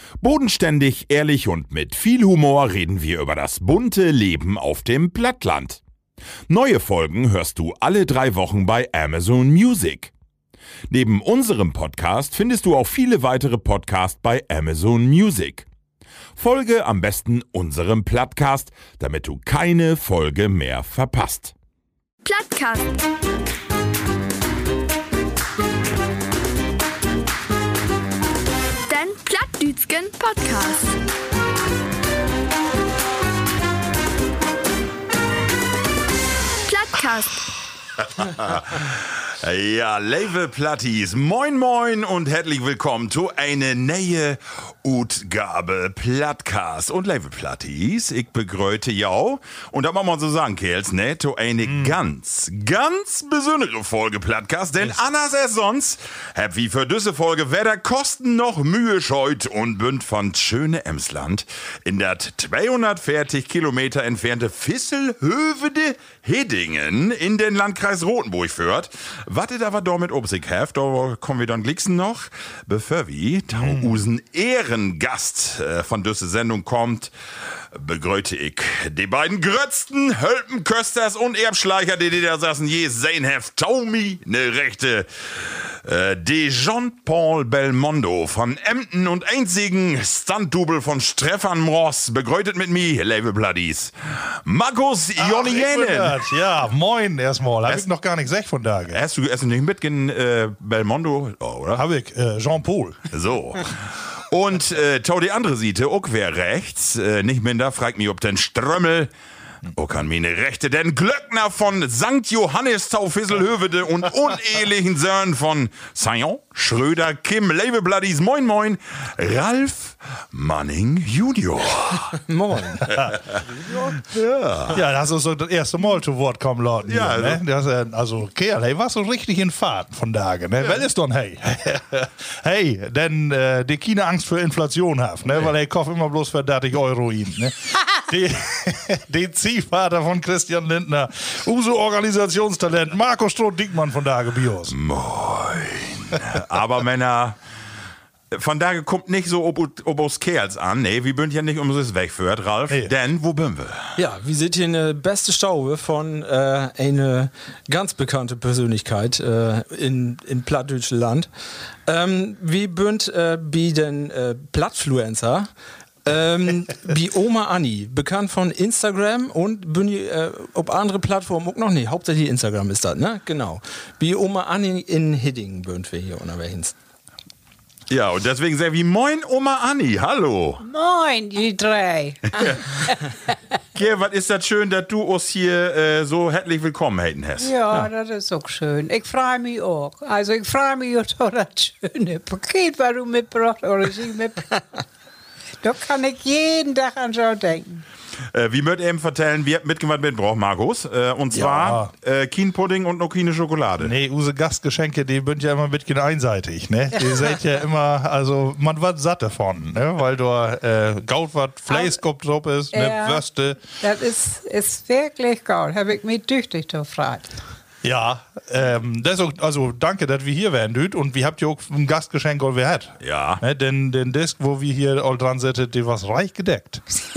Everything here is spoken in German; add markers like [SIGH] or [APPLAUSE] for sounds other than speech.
Bodenständig, ehrlich und mit viel Humor reden wir über das bunte Leben auf dem Plattland. Neue Folgen hörst du alle drei Wochen bei Amazon Music. Neben unserem Podcast findest du auch viele weitere Podcasts bei Amazon Music. Folge am besten unserem Plattcast, damit du keine Folge mehr verpasst. Plattkast. Dein Plattdütschen Podcast. Plattkast. Ja, liebe Platties, moin moin und herzlich willkommen zu einer neue Utgabe Plattcast. Und liebe Platties, ich begrüße jou und da machen wir so sagen, Kerls, ne, zu eine ganz, ganz besondere Folge Plattcast, denn anders als sonst, hab wie für diese Folge weder Kosten noch Mühe scheut und bünd von schöne Emsland in dat 240 Kilometer entfernte Visselhövede Hedingen in den Landkreis Rothenburg führt. Wartet aber da mit Obsig Heft, da kommen wir dann glicksen noch. Bevor wir da usen Ehrengast äh, von düsse Sendung kommt, begrüße ich die beiden grötzten Hölpenkösters und Erbschleicher, die die da saßen, je sehen heft, Tommy, ne rechte. Äh, De Jean-Paul Belmondo von Emden und einzigen Stunt-Double von Stefan Mross begrüßt mit mir, Label Bloodies, Markus Ionienen. Ach, Ja, moin erstmal. Hab ich noch gar nicht gesagt von da. gell? Hast du, hast du nicht mitgehen, äh, Belmondo, oh, oder? Hab ich, äh, Jean-Paul. So. Und äh, tau die andere Seite, auch wer rechts, äh, nicht minder, fragt mich, ob denn Strömmel, auch an meine Rechte, denn Glöckner von St. Johannes Taufisselhövede und unehelichen Söhnen von Sion, Schröder, Kim, Label Bloodies, Moin Moin, Ralf Manning Junior. Moin. [LAUGHS] ja. ja, das ist so das erste Mal zu Wort kommen, Leute. Ja, hier, ne? das, äh, also Kerl, hey, warst du richtig in Fahrt von da. Ne? Well ist doch, hey. hey, denn äh, die China Angst für Inflation haft, ne? weil er kauft immer bloß verdächtig Euro ihn. Ne? Die- [LAUGHS] Den Ziehvater von Christian Lindner, Uso-Organisationstalent, Marco Stroh-Dickmann von Dage Bios. Moin. Aber Männer, von daher kommt nicht so ob, ob uns Kerls an. Nee, wir bünd ja nicht um es wegführt, Ralf. Nee. Denn wo bünd wir? Ja, wir sind hier eine beste Staube von äh, einer ganz bekannte Persönlichkeit äh, in, in plattdeutschen Land. Ähm, wir bünd äh, wie den äh, Plattfluencer. ähm, wie Oma Anni, bekannt von Instagram und bin die, äh, ob andere Plattformen auch noch nicht. Hauptsächlich Instagram ist das, ne? Genau. Wie Oma Anni in Hiddingen bünd wir hier unterwegs. Ja, und deswegen sehr wie Moin Oma Anni, hallo. Moin, die drei. Ger, was ist das schön, dass du uns hier äh, so herzlich willkommen heiten hast. Ja, das ist auch schön. Ich freue mich auch. Also ich freue mich auch [LAUGHS] auf das schöne Paket, was du mitgebracht hast, oder sie mitgebracht hast. Da kann ich jeden Tag an so denken. Äh, wir möchten eben vertellen, wir haben mitgemacht mit Brauch Markus. Äh, und zwar äh, Kienpudding und noch keine Schokolade. Nee, use Gastgeschenke, die sind ja immer ein bisschen einseitig, ne? Die seid ja immer, also man wird satt davon, ne? Weil da äh, Gaut wat Fleischkopf drauf ist, ne? Ja. Würste. Das ist, ist wirklich geil. Habe ich mich tüchtig gefragt. Ja, ähm, das auch, also danke, dass wir hier wären, düd. Und wir habt ja auch ein Gastgeschenk, all wir hat. Ja. Ne? Den, den Disk, wo wir hier all dran sitzen, die was reich gedeckt.